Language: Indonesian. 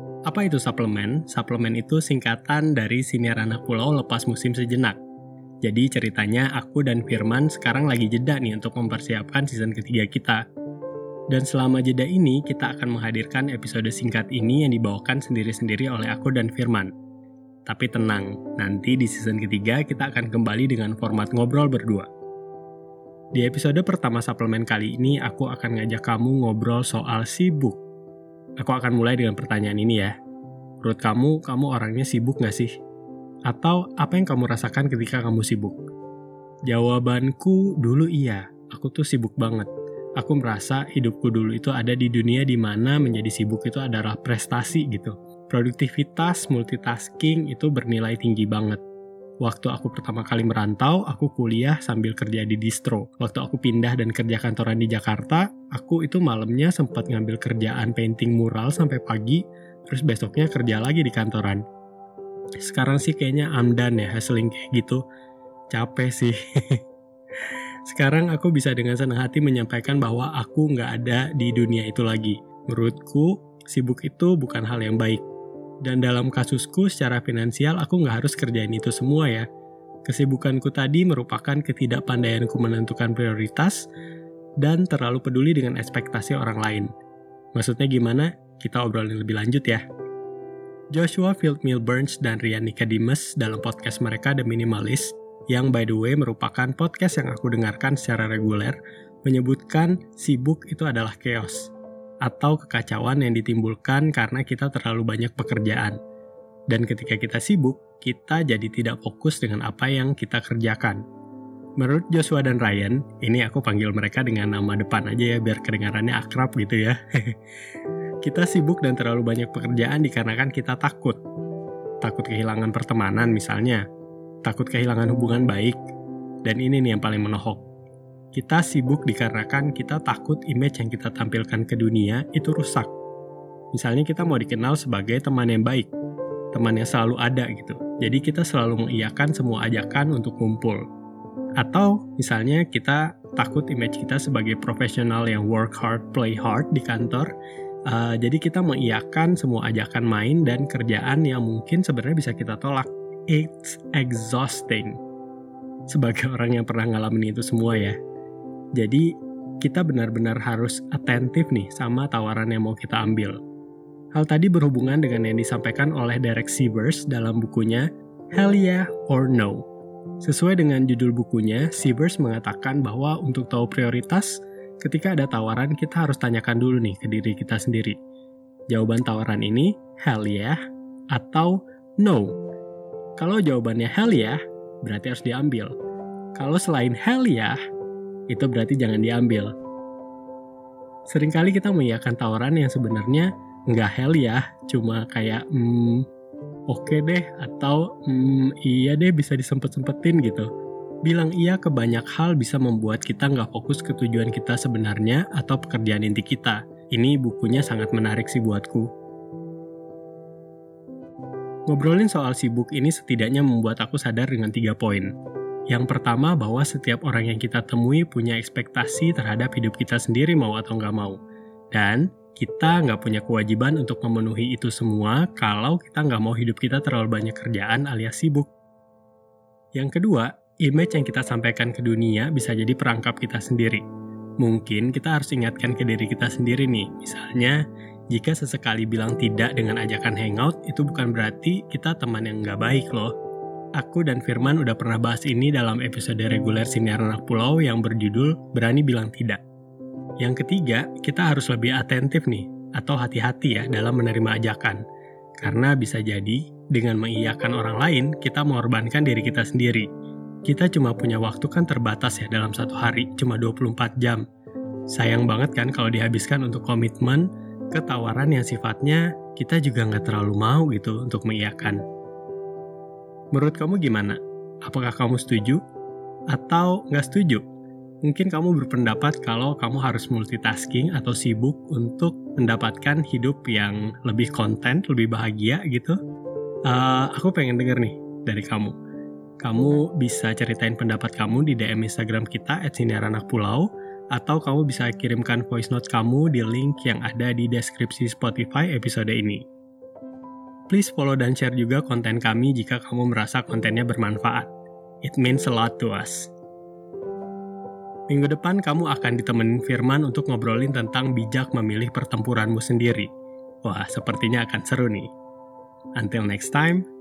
Apa itu suplemen? Suplemen itu singkatan dari Siniar Anak Pulau lepas musim sejenak. Jadi ceritanya aku dan Firman sekarang lagi jeda nih untuk mempersiapkan season ketiga kita. Dan selama jeda ini, kita akan menghadirkan episode singkat ini yang dibawakan sendiri-sendiri oleh aku dan Firman. Tapi tenang, nanti di season ketiga kita akan kembali dengan format ngobrol berdua. Di episode pertama suplemen kali ini, aku akan ngajak kamu ngobrol soal sibuk. Aku akan mulai dengan pertanyaan ini ya. Menurut kamu, kamu orangnya sibuk gak sih? Atau apa yang kamu rasakan ketika kamu sibuk? Jawabanku dulu iya, aku tuh sibuk banget. Aku merasa hidupku dulu itu ada di dunia di mana menjadi sibuk itu adalah prestasi gitu produktivitas multitasking itu bernilai tinggi banget. Waktu aku pertama kali merantau, aku kuliah sambil kerja di distro. Waktu aku pindah dan kerja kantoran di Jakarta, aku itu malamnya sempat ngambil kerjaan painting mural sampai pagi, terus besoknya kerja lagi di kantoran. Sekarang sih kayaknya amdan ya hustling kayak gitu. Capek sih. Sekarang aku bisa dengan senang hati menyampaikan bahwa aku nggak ada di dunia itu lagi. Menurutku, sibuk itu bukan hal yang baik dan dalam kasusku secara finansial aku nggak harus kerjain itu semua ya. Kesibukanku tadi merupakan ketidakpandaianku menentukan prioritas dan terlalu peduli dengan ekspektasi orang lain. Maksudnya gimana? Kita obrolin lebih lanjut ya. Joshua Fieldmill Burns dan Rian Nicodemus dalam podcast mereka The Minimalist, yang by the way merupakan podcast yang aku dengarkan secara reguler, menyebutkan sibuk itu adalah chaos atau kekacauan yang ditimbulkan karena kita terlalu banyak pekerjaan. Dan ketika kita sibuk, kita jadi tidak fokus dengan apa yang kita kerjakan. Menurut Joshua dan Ryan, ini aku panggil mereka dengan nama depan aja ya biar kedengarannya akrab gitu ya. kita sibuk dan terlalu banyak pekerjaan dikarenakan kita takut. Takut kehilangan pertemanan misalnya, takut kehilangan hubungan baik, dan ini nih yang paling menohok kita sibuk dikarenakan kita takut image yang kita tampilkan ke dunia itu rusak. Misalnya kita mau dikenal sebagai teman yang baik, teman yang selalu ada gitu. Jadi kita selalu mengiyakan semua ajakan untuk kumpul. Atau misalnya kita takut image kita sebagai profesional yang work hard, play hard di kantor. Uh, jadi kita mengiyakan semua ajakan main dan kerjaan yang mungkin sebenarnya bisa kita tolak. It's exhausting. Sebagai orang yang pernah ngalamin itu semua ya, jadi kita benar-benar harus atentif nih sama tawaran yang mau kita ambil. Hal tadi berhubungan dengan yang disampaikan oleh Derek Sivers dalam bukunya Hell Yeah or No. Sesuai dengan judul bukunya, Sivers mengatakan bahwa untuk tahu prioritas, ketika ada tawaran kita harus tanyakan dulu nih ke diri kita sendiri. Jawaban tawaran ini hell yeah atau no. Kalau jawabannya hell yeah, berarti harus diambil. Kalau selain hell yeah, itu berarti jangan diambil. Seringkali kita mengiyakan tawaran yang sebenarnya nggak hell ya, cuma kayak hmm, oke okay deh atau hmm, iya deh bisa disempet-sempetin gitu. Bilang iya ke banyak hal bisa membuat kita nggak fokus ke tujuan kita sebenarnya atau pekerjaan inti kita. Ini bukunya sangat menarik sih buatku. Ngobrolin soal sibuk ini setidaknya membuat aku sadar dengan tiga poin. Yang pertama bahwa setiap orang yang kita temui punya ekspektasi terhadap hidup kita sendiri mau atau nggak mau. Dan kita nggak punya kewajiban untuk memenuhi itu semua kalau kita nggak mau hidup kita terlalu banyak kerjaan alias sibuk. Yang kedua, image yang kita sampaikan ke dunia bisa jadi perangkap kita sendiri. Mungkin kita harus ingatkan ke diri kita sendiri nih, misalnya jika sesekali bilang tidak dengan ajakan hangout, itu bukan berarti kita teman yang nggak baik loh aku dan Firman udah pernah bahas ini dalam episode reguler Siniar Anak Pulau yang berjudul Berani Bilang Tidak. Yang ketiga, kita harus lebih atentif nih, atau hati-hati ya dalam menerima ajakan. Karena bisa jadi, dengan mengiyakan orang lain, kita mengorbankan diri kita sendiri. Kita cuma punya waktu kan terbatas ya dalam satu hari, cuma 24 jam. Sayang banget kan kalau dihabiskan untuk komitmen, ketawaran yang sifatnya kita juga nggak terlalu mau gitu untuk mengiyakan. Menurut kamu gimana? Apakah kamu setuju atau nggak setuju? Mungkin kamu berpendapat kalau kamu harus multitasking atau sibuk untuk mendapatkan hidup yang lebih konten, lebih bahagia gitu. Uh, aku pengen denger nih, dari kamu. Kamu bisa ceritain pendapat kamu di DM Instagram kita at Pulau, atau kamu bisa kirimkan voice note kamu di link yang ada di deskripsi Spotify episode ini. Please follow dan share juga konten kami jika kamu merasa kontennya bermanfaat. It means a lot to us. Minggu depan kamu akan ditemenin Firman untuk ngobrolin tentang bijak memilih pertempuranmu sendiri. Wah, sepertinya akan seru nih. Until next time,